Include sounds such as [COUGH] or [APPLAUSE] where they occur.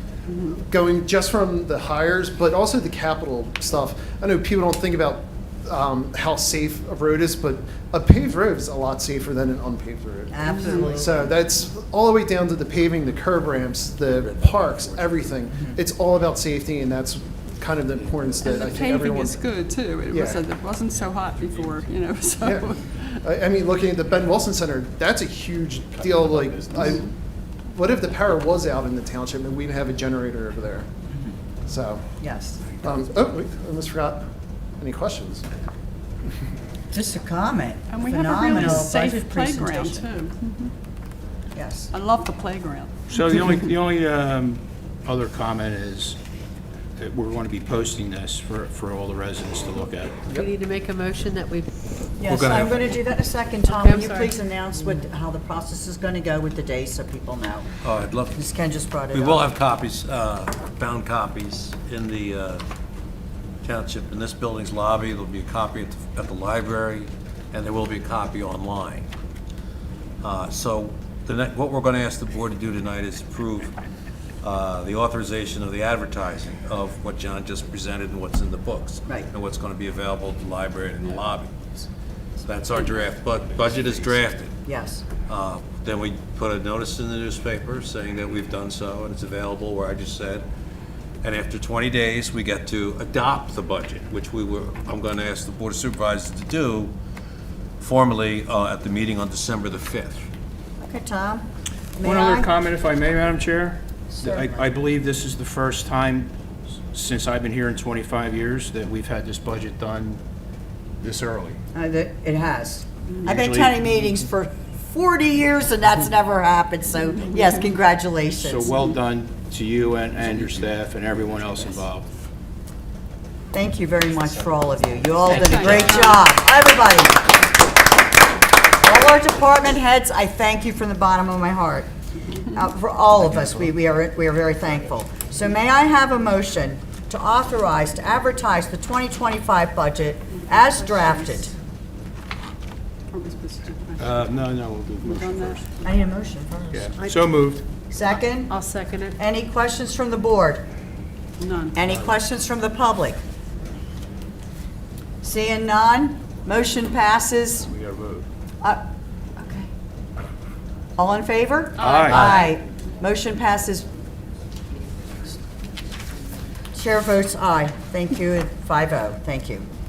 Going just from the hires, but also the capital stuff. I know people don't think about um, how safe a road is, but a paved road is a lot safer than an unpaved road. Absolutely. So that's all the way down to the paving, the curb ramps, the parks, everything. It's all about safety, and that's kind of the importance that And the I think paving everyone. is good too. It Yeah. wasn't, it wasn't so hot before, you know, [LAUGHS] Yeah, so. [LAUGHS] I, I mean, looking at the Ben Wilson Center, that's a huge deal, like, I, what if the power was out in the township and we didn't have a generator over there? So, Yes. um, oh, wait, I almost forgot, any questions? Just a comment. And we have a really Phenomenal safe budget playground presentation. too. Yes. I love the playground. So the only, the only um, other comment is that we're going to be posting this for, for all the residents to look at. We need to make a motion that we, Yes, gonna I'm have- going to do that in a second. Tom, Okay, will I'm you sorry. please announce what, how the process is going to go with the days so people know? Oh, I'd love to. Ms. Ken just brought it We up. will have copies, uh, bound copies in the uh, township, in this building's lobby. There'll be a copy at the- at the library, and there will be a copy online. Uh, So the ne- what we're going to ask the board to do tonight is approve uh, the authorization of the advertising of what John just presented and what's in the books. Right. And what's going to be available at the library and in the lobby. So that's our draft, but budget is drafted. Yes. Uh, Then we put a notice in the newspaper saying that we've done so, and it's available where I just said. And after 20 days, we get to adopt the budget, which we were, I'm going to ask the Board of Supervisors to do formally uh, at the meeting on December the 5th. Okay, Tom? may One other I? comment, if I may, Madam Chair? I, Certainly. I believe this is the first time s- since I've been here in 25 years that we've had this budget done this early. Uh, that- It has. I've been Usually- attending meetings for 40 years and that's never happened, so yes, So congratulations. well done to you and, and your staff and everyone else involved. Thank you very much for all of you. You all did a Thank you. great job, everybody. All our department heads, I thank you from the bottom of my heart. Uh, For all of us, we, we are, we are very thankful. So may I have a motion to authorize, to advertise the 2025 budget as drafted? Aren't we supposed to do that? Uh, no, no, we'll do the motion Done that? first. I need a motion first. Yeah. So moved. Second, I'll second it. any questions from the board? None. Any questions from the public? Seeing none, motion passes. We got to vote. Uh, Okay. All in favor? Aye. Aye. Motion passes. Chair votes aye. oh. Thank you, 5-0. Thank you.